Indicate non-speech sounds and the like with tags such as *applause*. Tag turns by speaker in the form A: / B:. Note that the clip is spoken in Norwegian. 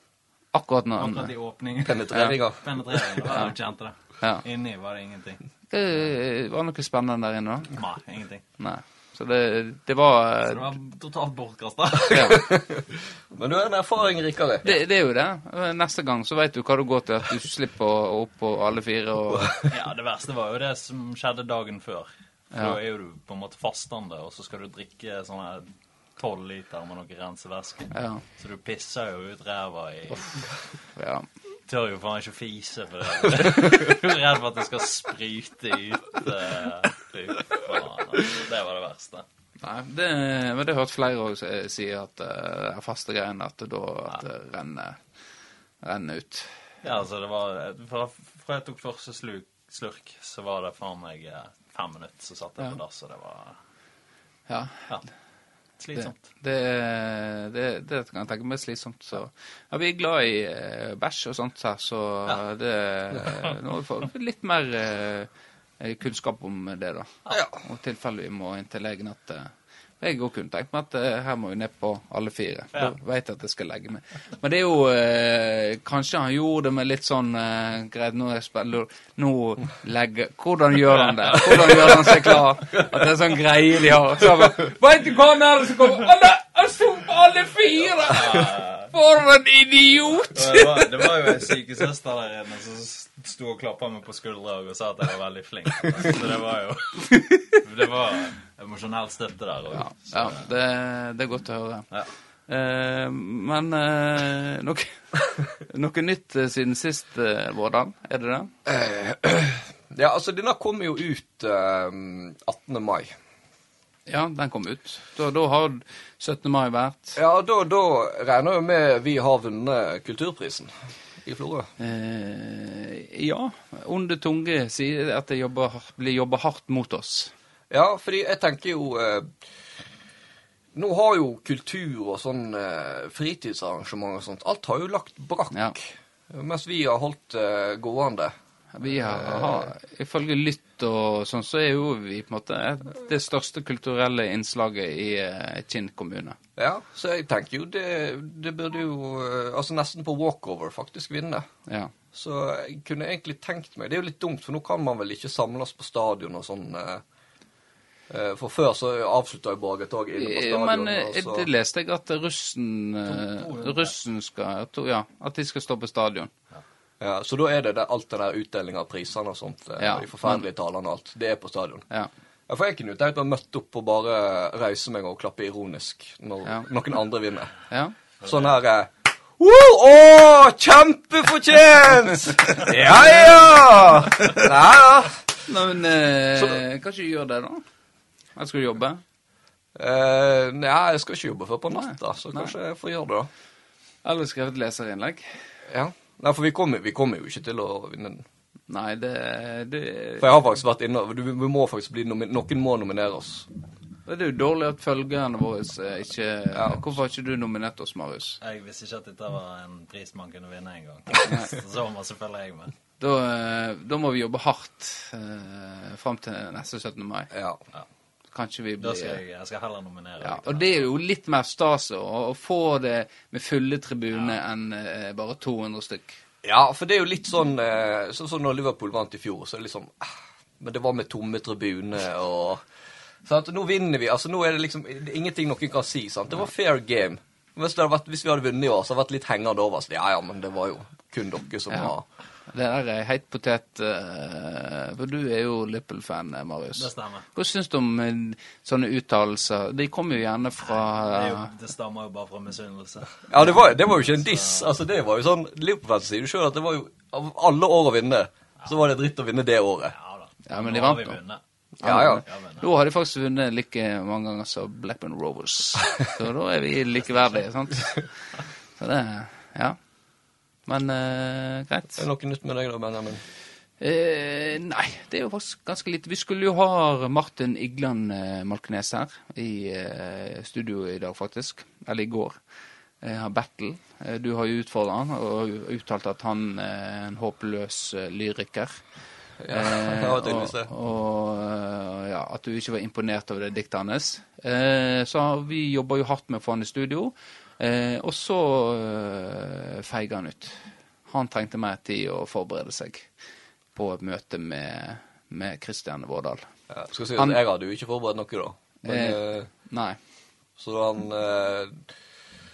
A: Akkurat nå?
B: akkurat i åpningen.
C: Penetreringa.
B: Penetreringen. da var det du kjente det.
A: eh, Ja.
B: Inni var det ingenting.
A: Eh, Var det noe spennende der inne, da?
B: Nei, ingenting.
A: Nei. Så det, det var eh,
B: Så det var totalt bortkasta.
A: *laughs* ja.
C: Men du er en erfaring rikere.
A: det, det er jo det. Neste gang så veit du hva du går til, at du slipper å- opp på alle fire og *laughs*
B: ja, det verste var jo det som skjedde dagen før. For
A: Ja.
B: Da er jo du på en måte fastende, og så skal du drikke sånne tolv liter med noe rensevæske.
A: Ja.
B: Så du pisser jo ut ræva i
A: ja.
B: Tør jo faen ikke å fise, for det. *laughs* du er redd for at det skal spryte ut. eh, fy faen, altså. Det var det verste.
A: Nei, det, men det har jeg hørt flere òg si, at eh, det er faste greiene at det da at det renner, renner ut.
B: Ja, altså, det var Fra, fra jeg tok første sluk, slurk, så var det faen meg eh, fem minutter, så satt jeg på dass, og det var
A: Ja.
B: Ja.
A: Det,
B: Slitsomt.
A: det, det, det kan jeg tenke meg er slitsomt. Så. Ja, vi er glad i eh, bæsj og sånt her, så det Nå får vi litt mer eh, kunnskap om det, da.
C: Ja.
A: Og i tilfelle vi må inn til legen at eh, Jeg òg kunne tenkt meg at eh, her må vi ned på alle fire.
B: Ja.
A: Da veit jeg at jeg skal legge meg. Men det er jo eh, Kanskje han gjorde det med litt sånn eh, Greit, nå er jeg spiller, Nå legger Hvordan gjør han det? Hvordan gjør han seg klar? At det er sånn greie de har. Så han bare, Veit du hva han er som kommer? Han er han sto på alle fire! For en idiot!
B: Og Det var, det var jo ei sykesøster der inne som s- sto og klappa meg på skuldra og sa at jeg var veldig flink. Så det var jo Det var emosjonell støtte der òg.
A: Ja, det, det er godt å høre.
B: Ja.
A: Eh, men eh, noe, *laughs* noe nytt eh, siden sist, eh, Vårdal? Er det det?
C: ja, altså, denne kommer jo ut eh, 18. mai.
A: Ja, den kom ut. Da, da har 17. mai vært.
C: Ja, da, da regner jeg med vi har vunnet Kulturprisen i Florø.
A: Eh, ja. Onde tunge sier at det jobber, har- blir jobba hardt mot oss.
C: Ja, fordi jeg tenker jo eh, Nå har jo kultur og sånn eh, fritidsarrangement og sånt Alt har jo lagt brakk.
A: Ja.
C: Mens vi har holdt eh, gående.
A: Vi har, har, ifølge Lytt og sånn, så er jo vi på en måte et- det største kulturelle innslaget i eh, Kinn kommune.
C: Ja, så jeg tenker jo det, det burde jo eh, Altså nesten på walkover faktisk vinne.
A: Ja.
C: Så jeg kunne egentlig tenkt meg Det er jo litt dumt, for nå kan man vel ikke samles på stadion og sånn eh, Eh, For før så avslutta jo Brage Tog inne på
A: Ja,
C: stadion. altså.
A: Men
C: og
A: eh,
C: så-
A: det leste jeg at russen, eh, russen skal to, Ja, at de skal stå på stadion.
C: Ja, så da er det, det alt det der utdeling av prisene og sånt, eh,
A: Ja,
C: og de forferdelige talene og alt, det er på stadion.
A: Ja.
C: Ja, for jeg kunne jo tenkt meg å møtte opp og bare reise meg og klappe ironisk når
A: Ja.
C: noen andre vinner.
A: ja.
C: Sånn her eh, Woo! Å, kjempefortjent! Ja, ja! Nei da.
A: Nei, men eh, kan ikke du gjøre det, da? Jeg skal jobbe.
C: Eh, nei, jeg skal ikke jobbe før på natta, så
A: Nei.
C: kanskje jeg får gjøre det, da.
A: Eller skrevet leserinnlegg.
C: Ja. Nei, for vi kommer, vi kommer jo ikke til å vinne den.
A: Nei, det, det,
C: For jeg har faktisk vært inne du- Vi må faktisk bli nomi Noen må nominere oss.
A: det er jo dårlig at følgerne våre eh, ikke
C: Ja.
A: Hvorfor har ikke du nominert oss, Marius?
B: Jeg visste ikke at dette var en pris man kunne vinne en gang. Så så masse følger jeg med.
A: Da, eh, da må vi jobbe hardt eh, fram til neste 17. mai.
C: Ja.
A: Kanskje vi
B: Da skal
A: blir
B: jeg, jeg skal heller nominere.
A: ja,
B: deg til
A: Og det er jo litt mer stas å, å få det med fulle tribuner enn eh, bare 200 stykk.
C: Ja, for det er jo litt sånn eh, Sånn som når Liverpool vant i fjor, så er det liksom eh, Men det var med tomme tribuner og sant? Nå vinner vi. Altså, nå er det liksom det er ingenting noen kan si. sant? Det var fair game. Hvis, det hadde vært, hvis vi hadde vunnet i år, så hadde det vært litt hengende over oss. Ja, ja, men det var jo kun dere som
A: Ja.
C: var
A: Det der er heit potet eh, For du er jo Lippel-fan, eh, Marius.
B: Det stemmer.
A: Hva syns du om eh, sånne uttalelser? De kommer jo gjerne fra eh,
B: Det, er jo, det stammer jo bare fra misunnelse.
C: Ja, det var, det var jo ikke en diss. Altså, det var jo sånn Liverpool sier jo sjøl at det var jo Av alle år å vinne, så var det dritt å vinne det året.
B: Ja da.
A: Ja, men
B: Nå
A: de vant
B: har vi
A: da.
B: vunnet.
C: Ja, ja.
B: Ja, men,
A: Da har de faktisk vunnet like mange ganger som Blackburn
B: *laughs*
A: Rovers. Så da er vi likeverdige, sant? Så det Ja. Men eh, greit.
C: Er det noe nytt med deg da, Benjamin?
A: Eh, nei, det er jo faktisk ganske lite. Vi skulle jo ha Martin Igland eh, Malkenes her i eh, studio i dag, faktisk. Eller i går. Eh, han Battle. Eh, du har jo utfordra han og uttalt at han er en håpløs eh, lyriker. Eh,
C: ja, tydeligvis det.
A: Og, og eh, ja, at du ikke var imponert over det diktet hans. Eh, så har- vi jobber jo hardt med å få han i studio, eh, og så eh, feiger han ut. Han trengte mer tid å forberede seg på et møte med, med Kristian Vårdal.
C: Ja, skal si
A: Han-
C: at jeg hadde jo ikke forberedt noe da. Men,
A: Eh.
C: eh,
A: Nei.
C: Så han eh,